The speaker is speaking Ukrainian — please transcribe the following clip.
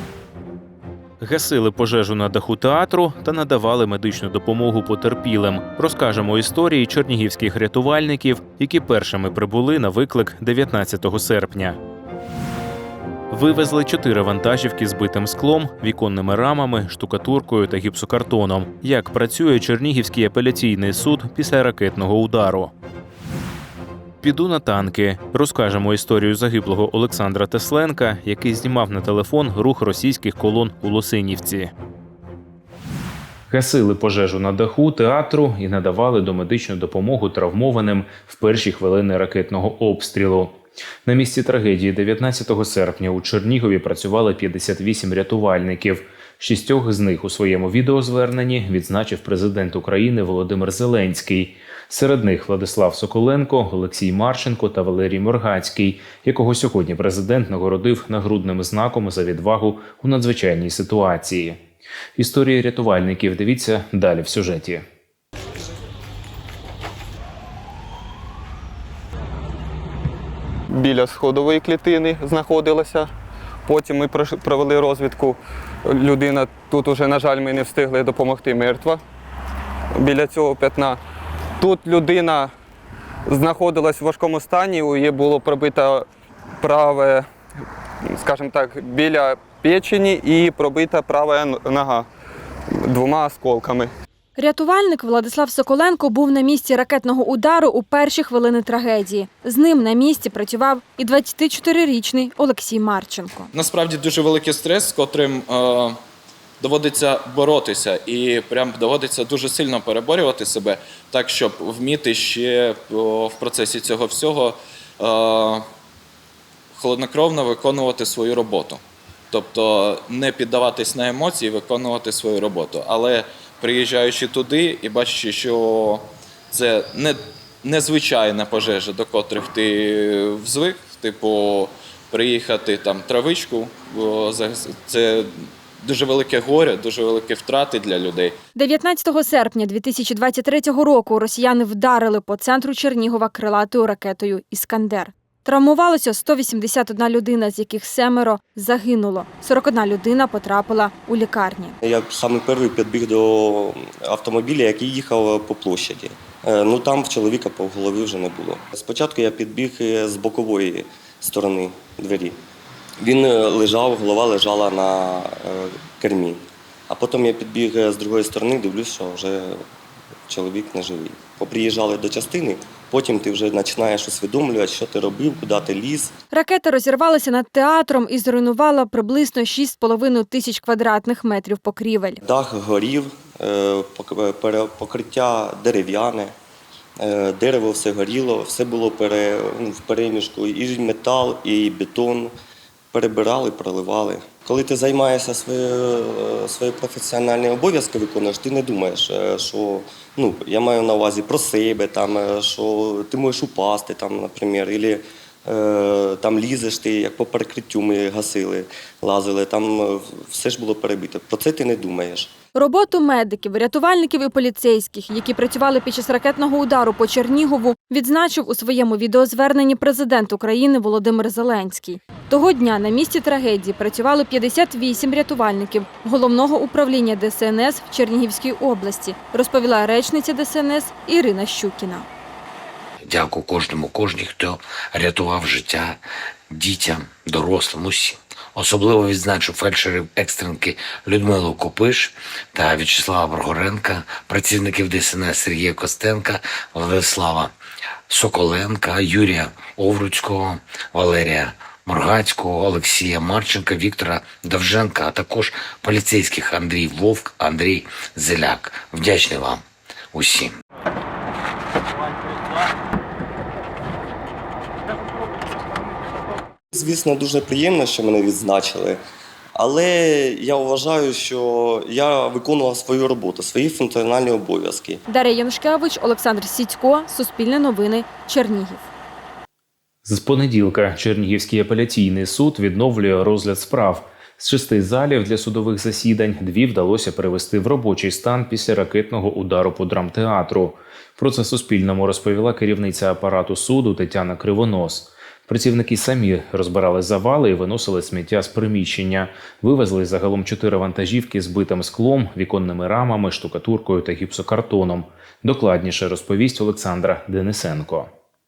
Гасили пожежу на даху театру та надавали медичну допомогу потерпілим. Розкажемо історії чернігівських рятувальників, які першими прибули на виклик 19 серпня. Вивезли чотири вантажівки з битим склом, віконними рамами, штукатуркою та гіпсокартоном. Як працює Чернігівський апеляційний суд після ракетного удару. Піду на танки. Розкажемо історію загиблого Олександра Тесленка, який знімав на телефон рух російських колон у Лосинівці. Гасили пожежу на даху театру і надавали домедичну допомогу травмованим в перші хвилини ракетного обстрілу. На місці трагедії 19 серпня у Чернігові працювали 58 рятувальників. Шістьох з них у своєму відеозверненні відзначив президент України Володимир Зеленський. Серед них Владислав Соколенко, Олексій Марченко та Валерій Моргацький, якого сьогодні президент нагородив нагрудним знаком за відвагу у надзвичайній ситуації. Історії рятувальників дивіться далі в сюжеті. Біля сходової клітини знаходилася. Потім ми провели розвідку. Людина тут уже, на жаль, ми не встигли допомогти мертва біля цього п'ятна. Тут людина знаходилась в важкому стані, у її було пробито праве, скажімо так, біля печені і пробита права нога двома осколками. Рятувальник Владислав Соколенко був на місці ракетного удару у перші хвилини трагедії. З ним на місці працював і 24-річний Олексій Марченко. Насправді дуже великий стрес, з котрим е, доводиться боротися, і прям доводиться дуже сильно переборювати себе, так щоб вміти ще в процесі цього всього е, холоднокровно виконувати свою роботу. Тобто не піддаватись на емоції, виконувати свою роботу. Але приїжджаючи туди і бачачи, що це не незвичайна пожежа, до котрих ти взвик, типу приїхати там травичку, о, загас- це дуже велике горе, дуже великі втрати для людей. 19 серпня 2023 року росіяни вдарили по центру Чернігова крилатою ракетою Іскандер. Травмувалося 181 людина, з яких семеро загинуло. 41 людина потрапила у лікарні. Я саме перший підбіг до автомобіля, який їхав по площаді. Е, Ну там в чоловіка по голові вже не було. Спочатку я підбіг е, з бокової сторони двері. Він е, лежав, голова лежала на кермі. А потім я підбіг з другої сторони, дивлюсь, що вже чоловік не живий. Поприїжджали до частини, потім ти вже починаєш усвідомлювати, що ти робив, куди ти ліз. Ракета розірвалася над театром і зруйнувала приблизно 6,5 тисяч квадратних метрів покрівель. Дах горів, е, пере- покриття дерев'яне, е, дерево все горіло, все було ну, в переміжку, і метал, і бетон. Перебирали, проливали. Коли ти займаєшся своєю е, свої професіональні обов'язки, виконуєш, ти не думаєш, е, що ну, я маю на увазі про себе, там, е, що ти можеш упасти, там, наприклад, або там лізеш ти, як по перекриттю ми гасили, лазили, там е, все ж було перебито. Про це ти не думаєш. Роботу медиків, рятувальників і поліцейських, які працювали під час ракетного удару по Чернігову, відзначив у своєму відеозверненні президент України Володимир Зеленський. Того дня на місці трагедії працювали 58 рятувальників головного управління ДСНС в Чернігівській області, розповіла речниця ДСНС Ірина Щукіна. Дякую кожному, кожній, хто рятував життя дітям, дорослим, усім. Особливо відзначу фельдшерів екстренки Людмилу Копиш та В'ячеслава Боргоренка, працівників ДСНС Сергія Костенка, Владислава Соколенка, Юрія Овруцького, Валерія Моргацького, Олексія Марченка, Віктора Довженка, а також поліцейських Андрій Вовк, Андрій Зеляк. Вдячний вам усім. Звісно, дуже приємно, що мене відзначили. Але я вважаю, що я виконував свою роботу, свої функціональні обов'язки. Дар'я Янушкевич, Олександр Сідько, Суспільне новини, Чернігів. З понеділка Чернігівський апеляційний суд відновлює розгляд справ. З шести залів для судових засідань дві вдалося перевести в робочий стан після ракетного удару по драмтеатру. Про це Суспільному розповіла керівниця апарату суду Тетяна Кривонос. Працівники самі розбирали завали і виносили сміття з приміщення. Вивезли загалом чотири вантажівки з битим склом, віконними рамами, штукатуркою та гіпсокартоном. Докладніше розповість Олександра Денисенко.